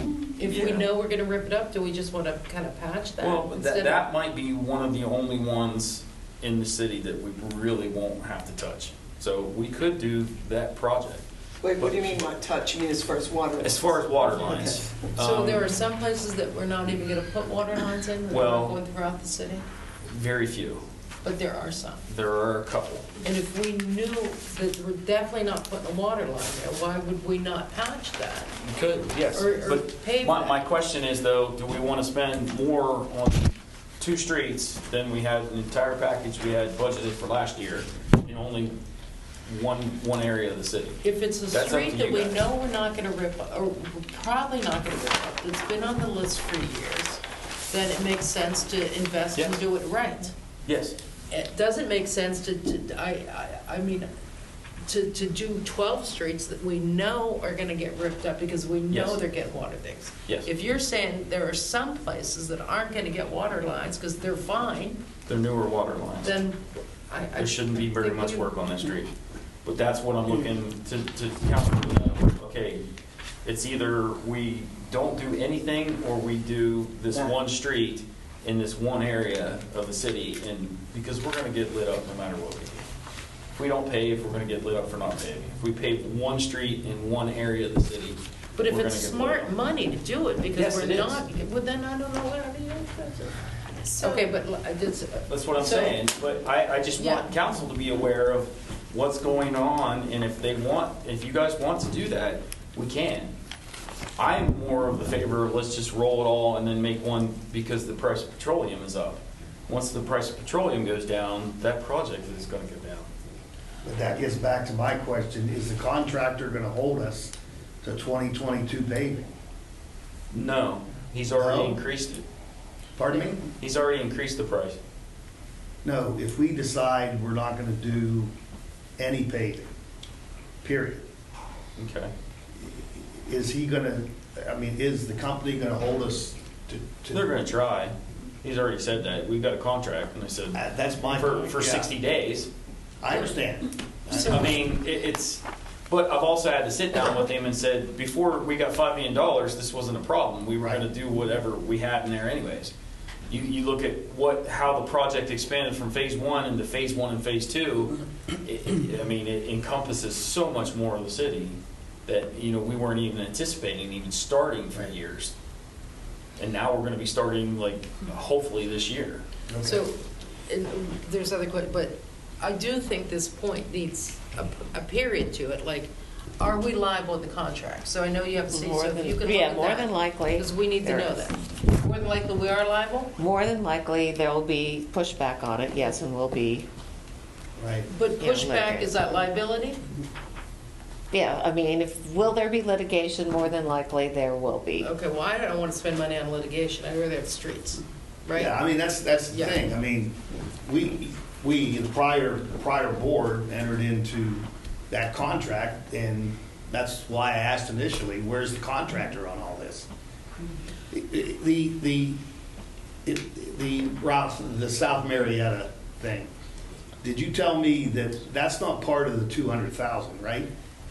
If we Yeah. know we're gonna rip it up, do we just wanna kind of patch that? Well, that, instead that might be one of the only ones in the city that we really won't have to touch. So we could do that project, Wait, what do you mean by touch? You mean as far as water? as far as water lines. of- So um, there are some places that we're not even gonna put water lines in, that Well- are going throughout the city, Very few. but there are some. There are a couple. And if we knew that we're definitely not putting a water line there, why would we not patch that? You could, yes. Or- or But pave my, that. my question is though, do we want to spend more on two streets than we had an entire package we had budgeted for last year in only one, one area of the city? If it's a That's up street to that you we guys. know we're not gonna rip, up- or we're probably not gonna rip up, that's been on the list for years, then it makes sense to invest and Yeah. do it right. Yes. It doesn't make sense to, to- I, I, I mean, to, to do 12 streets that we know are gonna get ripped up because we know Yes. they're getting water things. Yes. If you're saying there are some places that aren't gonna get water lines because they're fine, They're newer water lines. then I. I There shouldn't be very think much we- work on that street. But that's what I'm looking to, to council to know, okay, it's either we don't do anything or we do this That. one street in this one area of the city and, because we're gonna get lit up no matter what we do. If we don't pave, we're gonna get lit up for not paving. If we pave one street in one area of the city. But if we're it's gonna get lit smart up. money to do it, because Yes, we're it is. not, well, then I don't know what I mean. that's- So- Okay, but li- it's. That's what I'm so- saying, but I, I just want Yeah. council to be aware of what's going on, and if they want, if you guys want to do that, we can. I'm more of the favor of let's just roll it all and then make one because the price of petroleum is up. Once the price of petroleum goes down, that project is gonna go down. But that gets back to my question, is the contractor gonna hold us to 2022 paving? No, he's already No. increased it. Pardon me? He's already increased the price. No, if we decide we're not gonna do any paving, period, Okay. is he gonna, I mean, is the company gonna hold us to? to- They're gonna try. He's already said that. We've got a contract, and they Uh, said, That's my for, point. for yeah. 60 days. I understand. I mean, it, it's, but I've also had to sit down with him and said, before we got five million dollars, this wasn't a problem. We were gonna Right. do whatever we had in there anyways. You, you look at what, how the project expanded from phase one into phase one and phase two, it, it- I mean, it encompasses so much more of the city that, you know, we weren't even anticipating even starting for years. And now we're gonna be starting like, hopefully this year. Okay. So, and um, there's other que, but I do think this point needs a, a period to it, like, are we liable in the contract? So I know you have to see, More so if than- you can look at that. yeah, more than likely Because we need to there know is. that. More than likely, we are liable, More than likely, there'll be pushback on it, yes, and will be, Right. but Yeah, pushback, okay. is that liability? yeah, I mean, if, will there be litigation? More than likely, there will be. Okay, well, I don't want to spend money on litigation, I rather have streets, right? Yeah, I mean, that's, that's the Yeah. thing. I mean, we, we, the prior, prior board entered into that contract, and that's why I asked initially, where's the contractor on all this? I- I- The, the, it- the Ralph, the South Marietta thing, did you tell me that that's not part of the 200,000, right?